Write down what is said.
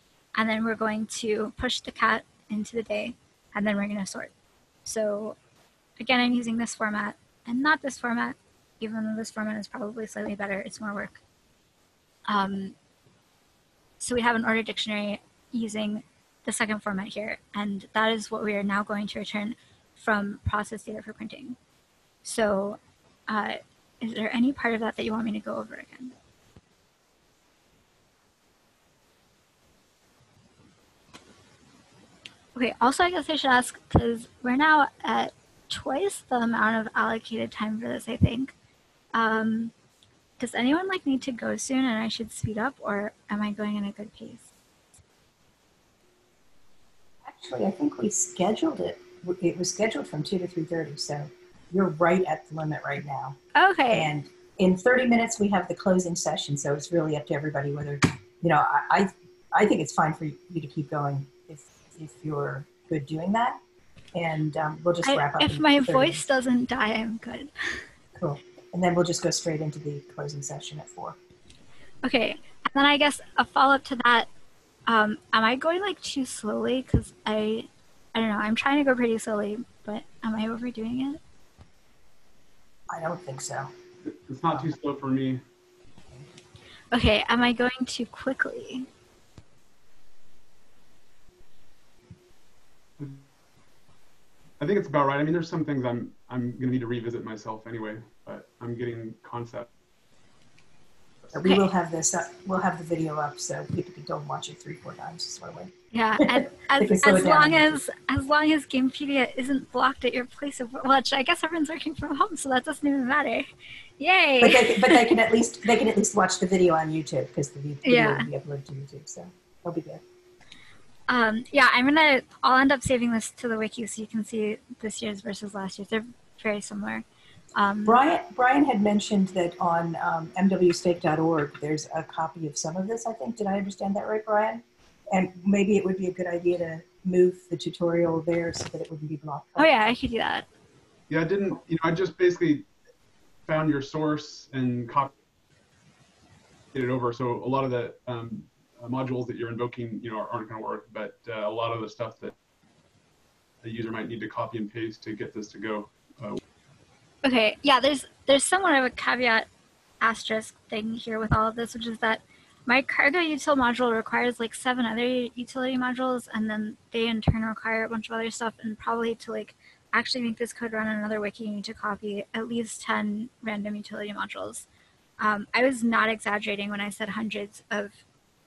and then we're going to push the cat into the day, and then we're going to sort. So again, I'm using this format and not this format, even though this format is probably slightly better. It's more work. Um, so we have an order dictionary using the second format here, and that is what we are now going to return from process data for printing. So uh, is there any part of that that you want me to go over again? Okay, also I guess I should ask, because we're now at twice the amount of allocated time for this, I think. Um, does anyone like need to go soon and I should speed up, or am I going in a good pace? Actually, I think we scheduled it. It was scheduled from 2 to 3.30, so you're right at the limit right now. Okay. And in 30 minutes, we have the closing session, so it's really up to everybody whether, you know, I, I, I think it's fine for you to keep going if you're good doing that. And um, we'll just I, wrap up. if my voice doesn't die, I'm good. Cool. And then we'll just go straight into the closing session at four. Okay. And then I guess a follow up to that. Um, am I going like too slowly? Because I, I don't know. I'm trying to go pretty slowly, but am I overdoing it? I don't think so. It's not too slow for me. Okay. Am I going too quickly? I think it's about right. I mean, there's some things I'm I'm gonna need to revisit myself anyway, but I'm getting concept. We will have this. Up, we'll have the video up so people can go and watch it three, four times slowly. Yeah, and as, as long as as long as Gamepedia isn't blocked at your place of watch, I guess everyone's working from home, so that doesn't even matter. Yay! But they, but they can at least they can at least watch the video on YouTube because the video yeah. will be uploaded to YouTube, so they'll be good. Um, yeah, I'm gonna. I'll end up saving this to the wiki so you can see this year's versus last year's. They're very similar. Um, Brian Brian had mentioned that on um, mwstake.org there's a copy of some of this. I think did I understand that right, Brian? And maybe it would be a good idea to move the tutorial there so that it wouldn't be blocked. Oh yeah, I could do that. Yeah, I didn't. You know, I just basically found your source and copied it over. So a lot of the um, modules that you're invoking, you know, aren't going to work, but uh, a lot of the stuff that the user might need to copy and paste to get this to go. Uh, okay, yeah, there's there's somewhat of a caveat asterisk thing here with all of this, which is that my cargo util module requires like seven other utility modules, and then they in turn require a bunch of other stuff. And probably to like actually make this code run on another wiki, you need to copy at least 10 random utility modules. Um, I was not exaggerating when I said hundreds of